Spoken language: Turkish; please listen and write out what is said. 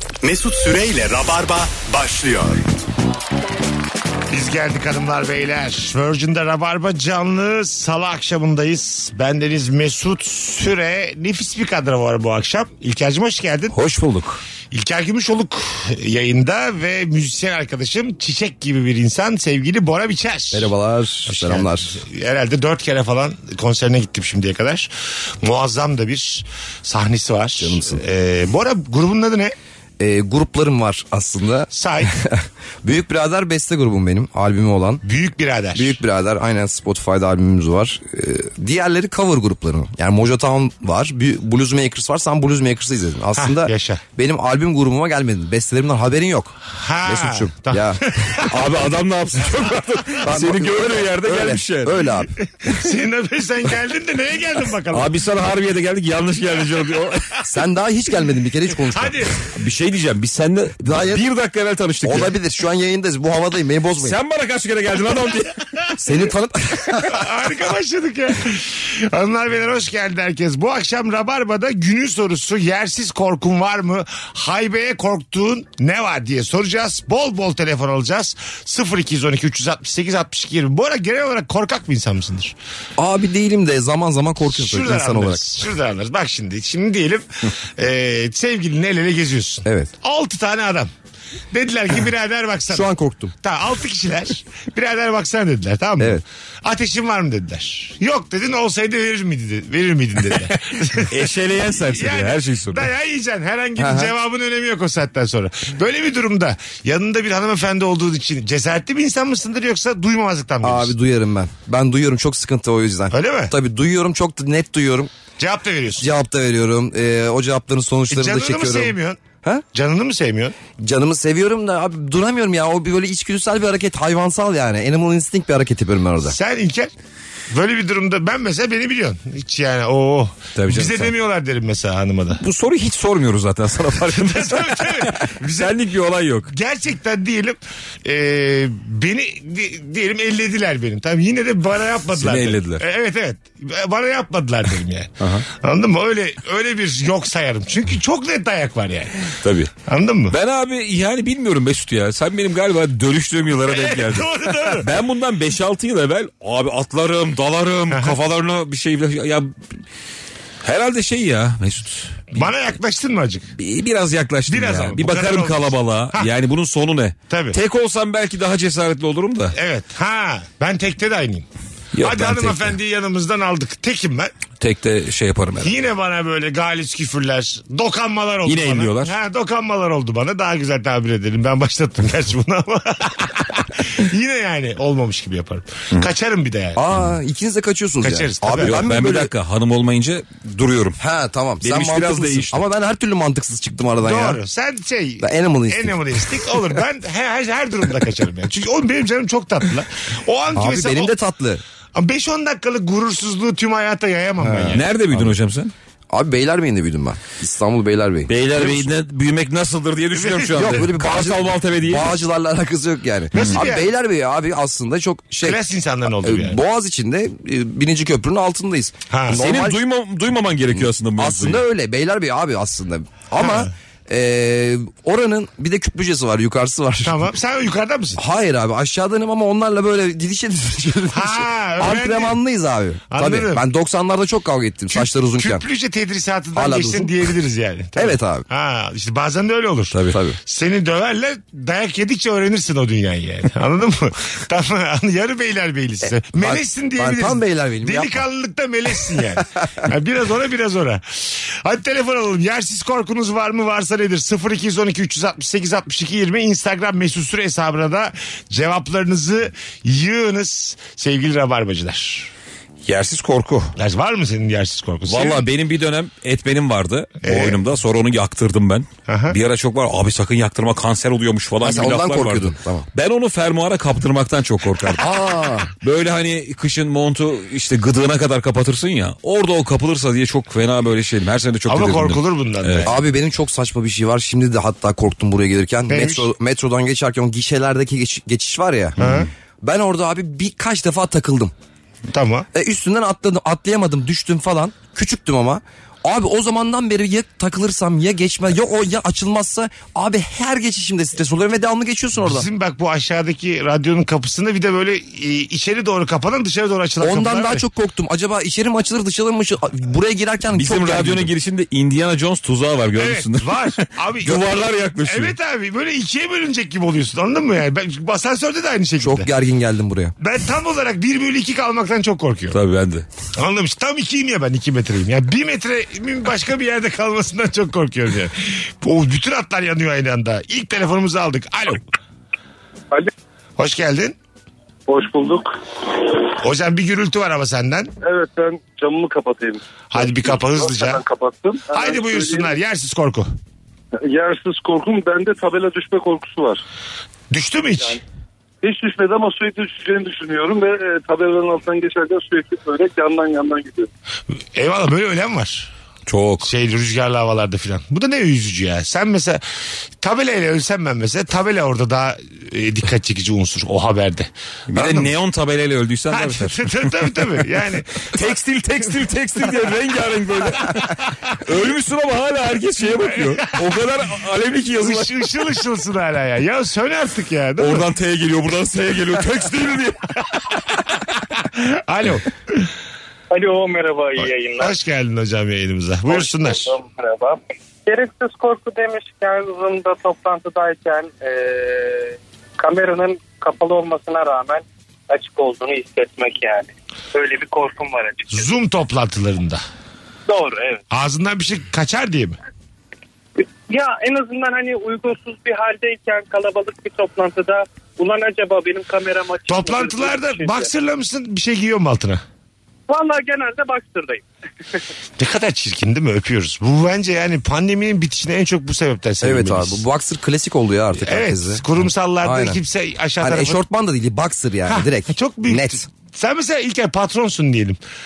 Mesut Süreyle Rabarba başlıyor. Biz geldik hanımlar beyler. Virgin'de Rabarba canlı salı akşamındayız. Bendeniz Mesut Süre. Nefis bir kadro var bu akşam. İlker'cim hoş geldin. Hoş bulduk. İlker Gümüşoluk yayında ve müzisyen arkadaşım çiçek gibi bir insan sevgili Bora Biçer. Merhabalar, Hoş selamlar. geldiniz. Herhalde dört kere falan konserine gittim şimdiye kadar. Muazzam da bir sahnesi var. Canımsın. Bora grubunun adı ne? Ee, gruplarım var aslında. Say. Büyük Birader beste grubum benim, albümü olan. Büyük birader. Büyük Birader aynen Spotify'da albümümüz var. Ee, diğerleri cover gruplarım. Yani Mojo Town var, Bü- Bluesmakers var. Sen Bluesmakers'ı izledin. Aslında Hah, yaşa. benim albüm grubuma gelmedin. Bestelerimden haberin yok. Ha, Mesut'cum. tamam. Ya. Abi adam ne yapsın? Seni görmüyor yerde öyle, gelmiş yani. Öyle abi. Senin haberin sen geldin de neye geldin bakalım? Abi sana Harbiye'de geldik yanlış geldi canım. O- Sen daha hiç gelmedin bir kere hiç konuşmadın. Hadi. bir şey diyeceğim biz seninle Hayır. bir dakika evvel tanıştık. ya. Olabilir şu an yayındayız bu havadayım beni bozmayın. Sen bana kaç kere geldin adam diye. Seni tanıt... Harika başladık ya. Hanımlar beyler hoş geldi herkes. Bu akşam Rabarba'da günün sorusu yersiz korkun var mı? Haybe'ye korktuğun ne var diye soracağız. Bol bol telefon alacağız. 0212 368 62 20. Bu ara genel olarak korkak bir insan mısındır? abi değilim de zaman zaman korkuyorum Şuradan insan anlarız. olarak. Şuradan anlarız. Bak şimdi. Şimdi diyelim e, sevgilinle el ele geziyorsun. Evet. 6 tane adam. Dediler ki birader baksana. Şu an korktum. Tamam 6 kişiler. Birader baksana dediler tamam mı? Evet. Ateşin var mı dediler. Yok dedin olsaydı verir miydin, verir miydin dediler. Eşeleyen serseri Yani her şey sorun. Dayağı yiyeceksin. Herhangi Aha. bir cevabın önemi yok o saatten sonra. Böyle bir durumda yanında bir hanımefendi olduğun için cesaretli bir insan mısındır yoksa duymamazlıktan mı? Abi gelirsin? duyarım ben. Ben duyuyorum çok sıkıntı o yüzden. Öyle mi? Tabii duyuyorum çok da net duyuyorum. Cevap da veriyorsun. Cevap da veriyorum. Ee, o cevapların E, sonuçlarını da canını mı çekiyorum. sevmiyorsun? Ha? Canını mı sevmiyorsun? Canımı seviyorum da abi duramıyorum ya. O bir böyle içgüdüsel bir hareket. Hayvansal yani. Animal instinct bir hareket yapıyorum ben orada. Sen İlker böyle bir durumda ben mesela beni biliyorsun. Hiç yani o Tabii canım, bize sen- demiyorlar derim mesela hanıma da. Bu soruyu hiç sormuyoruz zaten sana farkındaysan. Tabii, tabii. Senlik bir olay yok. gerçekten diyelim e, beni di- diyelim ellediler benim. Tamam yine de bana yapmadılar. Seni derim. ellediler. E, Evet evet. Bana yapmadılar dedim yani. Anladın mı? Öyle öyle bir yok sayarım. Çünkü çok net dayak var yani. Tabii. Anladın mı? Ben abi yani bilmiyorum Mesut ya. Sen benim galiba dönüştüğüm yıllara denk geldin. doğru doğru. Ben bundan 5-6 yıl evvel abi atlarım, dalarım, kafalarına bir şey ya herhalde şey ya Mesut. Bana yaklaştın mı acık? Bir- biraz yaklaştım Biraz ya. ama, bu bir kadar bakarım olmaz. kalabalığa. Ha. Yani bunun sonu ne? Tabii. E- Tek olsam belki daha cesaretli olurum da. Evet. Ha ben tekte de aynıyım. Yok, Hadi ben hanımefendiyi yanımızdan aldık. Tekim ben. Tek de şey yaparım herhalde. Yine bana böyle galis küfürler, dokanmalar oldu Yine bana. elliyorlar. Ha, dokanmalar oldu bana. Daha güzel tabir edelim. Ben başlattım gerçi bunu ama. Yine yani olmamış gibi yaparım. Kaçarım bir de yani. Aa ikiniz de kaçıyorsunuz Kaçarız, yani. tabii. Abi Hmm. Yok, ben, ben, mi bir böyle... dakika hanım olmayınca duruyorum. Ha tamam. Benim Sen iş biraz mantıklısın. değişti. Ama ben her türlü mantıksız çıktım aradan ya. Doğru. Sen şey... Ben animal instinct. Animal instinct. Olur. Ben her, her, her durumda kaçarım yani. Çünkü oğlum benim canım çok tatlı. lan. O anki Abi mesela... benim o- de tatlı. Ama 5-10 dakikalık gurursuzluğu tüm hayata yayamam ben yani. Nerede büyüdün hocam sen? Abi Beylerbeyi'nde büyüdüm ben. İstanbul Beylerbeyi. Beylerbeyi'nde büyümek nasıldır diye düşünüyorum şu anda. Yok böyle bir Kartal Maltepe diye. Bağcılarla alakası yok yani. Nasıl abi yani? Beylerbeyi abi aslında çok şey. Klas insanların olduğu Ee, yani. Boğaz içinde e, birinci köprünün altındayız. Ha. Normal- Senin duyma- duymaman gerekiyor aslında bu mevzuyu. aslında öyle Beylerbeyi abi aslında. Ama Ha. e, oranın bir de küplücesi var yukarısı var. Tamam. Sen yukarıda mısın? Hayır abi aşağıdanım ama onlarla böyle didişe didişe. Ha, öğrendin. Antrenmanlıyız abi. Anladım. Tabii ben 90'larda çok kavga ettim saçları uzunken. Küplüce tedrisatından Hala da geçsin uzun. diyebiliriz yani. Evet abi. Ha işte bazen de öyle olur. Tabii. Tabii. Seni döverler dayak yedikçe öğrenirsin o dünyayı yani. Anladın mı? Tamam yarı beyler beylisi. Melezsin E, ben diyebiliriz. tam beylerbeyliyim, yapma. Delikanlılıkta melezsin yani. Yani Biraz ona biraz ona. Hadi telefon alalım. Yersiz korkunuz var mı varsa nedir? 0212 368 62 20 Instagram mesut süre hesabına da cevaplarınızı yığınız sevgili rabarbacılar. Yersiz korku. Ders var mı senin yersiz korkusu? Valla benim bir dönem etmenim vardı Ee? boynumda. Sonra onu yaktırdım ben. Aha. Bir ara çok var abi sakın yaktırma kanser oluyormuş falan Ha, gibi sen ondan laflar korkuyordun. vardı. Tamam. Ben onu fermuara kaptırmaktan çok korkardım. Aa, Böyle hani kışın montu işte gıdığına kadar kapatırsın ya. Orada o kapılırsa diye çok fena böyle şeydim. Her sene de çok Ama tedirgindim. korkulur bundan. da. abi benim çok saçma bir şey var. Şimdi de hatta korktum buraya gelirken. Neymiş? Metro, metrodan geçerken o gişelerdeki geç- geçiş var ya. Ben orada abi birkaç defa takıldım. Tamam. E, üstünden atladım, atlayamadım, düştüm falan. Küçüktüm ama. Abi o zamandan beri ya takılırsam ya geçme ya o ya açılmazsa abi her geçişimde stres oluyorum ve devamlı geçiyorsun oradan. Bizim bak bu aşağıdaki radyonun kapısında bir de böyle e, içeri doğru kapanan dışarı doğru açılan Ondan kapılar daha var. çok korktum. Acaba içeri mi açılır dışarı mı açılır? Buraya girerken Bizim çok radyona gergindim. girişinde Indiana Jones tuzağı var Evet görmüşsündür. var. Abi Duvarlar yaklaşıyor. Evet abi böyle ikiye bölünecek gibi oluyorsun anladın mı yani? Ben, asansörde de aynı şekilde. Çok gergin geldim buraya. ben tam olarak 1 bölü 2 kalmaktan çok korkuyorum. Tabii ben de. Anladın mı? Tam 2'yim ya ben 2 metreyim. Yani 1 metremin başka bir yerde kalmasından çok korkuyorum yani. O bütün atlar yanıyor aynı anda. İlk telefonumuzu aldık. Alo. Alo. Hoş geldin. Hoş bulduk. Hocam bir gürültü var ama senden. Evet ben camımı kapatayım. Hadi bir kapa hızlıca. Hemen kapattım. Hemen Haydi buyursunlar. Yersiz korku. söyleyeyim. Yersiz korkum bende tabela düşme korkusu var. Düştü mü hiç? Hiç düşmedi ama sürekli düşeceğini düşünüyorum ve e, tabelanın altından geçerken sürekli böyle yandan yandan gidiyorum. Eyvallah böyle ölen var. Çok. Şey rüzgarlı havalarda filan. Bu da ne üzücü ya. Sen mesela tabelayla ölsem ben mesela tabela orada daha e, dikkat çekici unsur o haberde. Bir de neon tabelayla öldüysen daha beter. tabii, tabii tabii yani tekstil tekstil tekstil diye rengarenk böyle. Ölmüşsün ama hala herkes şeye bakıyor. O kadar alevli ki yazılar. ışıl, ışıl ışılsın hala ya. Ya söyle artık ya. değil mi? Oradan T'ye geliyor buradan S'ye geliyor. Tekstil diye. Alo. Alo merhaba iyi yayınlar. Hoş geldin hocam yayınımıza. Buyursunlar. Merhaba. Gereksiz korku demişken Zoom'da toplantıdayken eee, kameranın kapalı olmasına rağmen açık olduğunu hissetmek yani. Öyle bir korkum var açık. Zoom toplantılarında. Doğru evet. Ağzından bir şey kaçar diye mi? Ya en azından hani uygunsuz bir haldeyken kalabalık bir toplantıda ulan acaba benim kameram açık şey mıdır?" Toplantılarda Düşünce. boxer'la mısın bir şey giyiyor mu altına? Vallahi genelde Boxer'dayım. Ne kadar çirkin değil mi? Öpüyoruz. Bu bence yani pandeminin bitişine en çok bu sebepten Evet sevinmeliyiz. abi bu boxer klasik oldu ya artık herkeste. Evet kurumsallarda Aynen. kimse aşağı Hani tarafa... eşortman da değil boxer yani Ha, direkt. Çok büyük. Net. Sen mesela İlker patronsun diyelim.